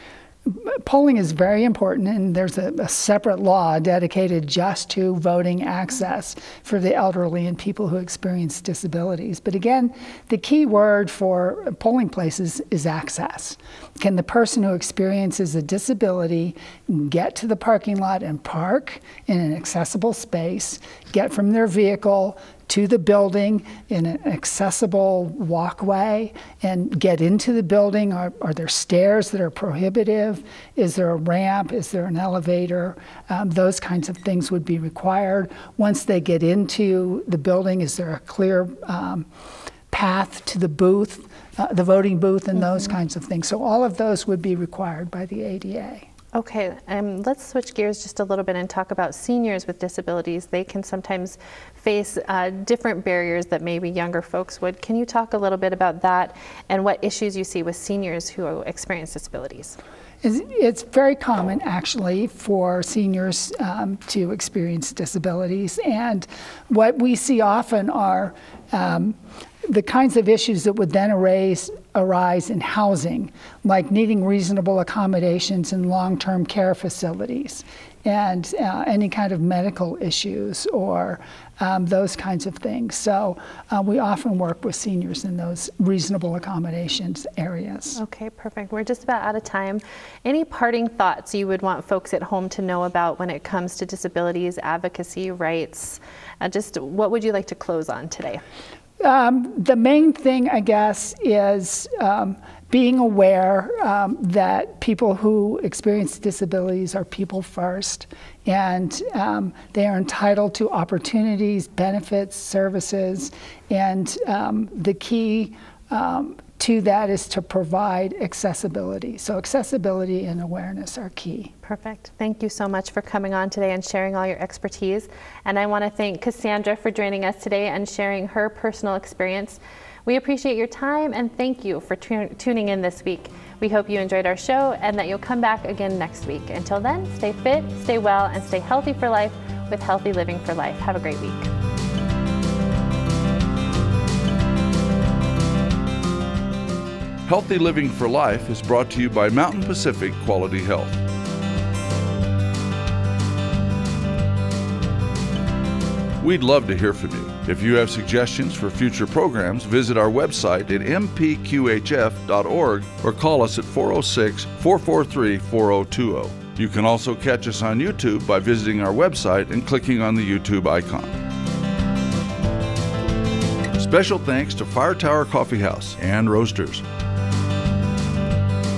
Polling is very important, and there's a, a, separate law dedicated just to voting access for the elderly and people who experience disabilities. But again, the key word for polling places is access. Can the person who experiences a disability get to the parking lot and park in an accessible space, get from their vehicle to the building in an accessible walkway and get into the building? Are, are there stairs that are prohibitive? Is there a ramp? Is there an elevator? Um, those kinds of things would be required. Once they get into the building, is there a clear um, path to the booth, uh, the voting booth, and mm -hmm. those mm-hmm. kinds of things? So all of those would be required by the ADA. Okay, um, let's switch gears just a little bit and talk about seniors with disabilities. They can sometimes face uh, different barriers that maybe younger folks would. Can you talk a little bit about that and what issues you see with seniors who experience disabilities? It's very common, actually, for seniors um, to experience disabilities. And what we see often are um, the kinds of issues that would then arise, arise in housing, like needing reasonable accommodations in long term care facilities, and uh, any kind of medical issues or um, those kinds of things. So uh, we often work with seniors in those reasonable accommodations areas. Okay, perfect. We're just about out of time. Any parting thoughts you would want folks at home to know about when it comes to disabilities, advocacy, rights? Uh, just what would you like to close on today? Um, the main thing, I guess, is um, being aware um, that people who experience disabilities are people first, and um, they are entitled to opportunities, benefits, services, and um, the key um, to that is to provide accessibility. So accessibility and awareness are key. Perfect. Thank you so much for coming on today and sharing all your expertise. And I want to thank Cassandra for joining us today and sharing her personal experience. We appreciate your time and thank you for tuning in this week. We hope you enjoyed our show and that you'll come back again next week. Until then, stay fit, stay well, and stay healthy for life with Healthy Living for Life. Have a great week. Healthy Living for Life is brought to you by Mountain Pacific Quality Health. We'd love to hear from you. If you have suggestions for future programs, visit our website at mpqhf.org or call us at 406 443 4020. You can also catch us on YouTube by visiting our website and clicking on the YouTube icon. Special thanks to Fire Tower Coffee House and Roasters.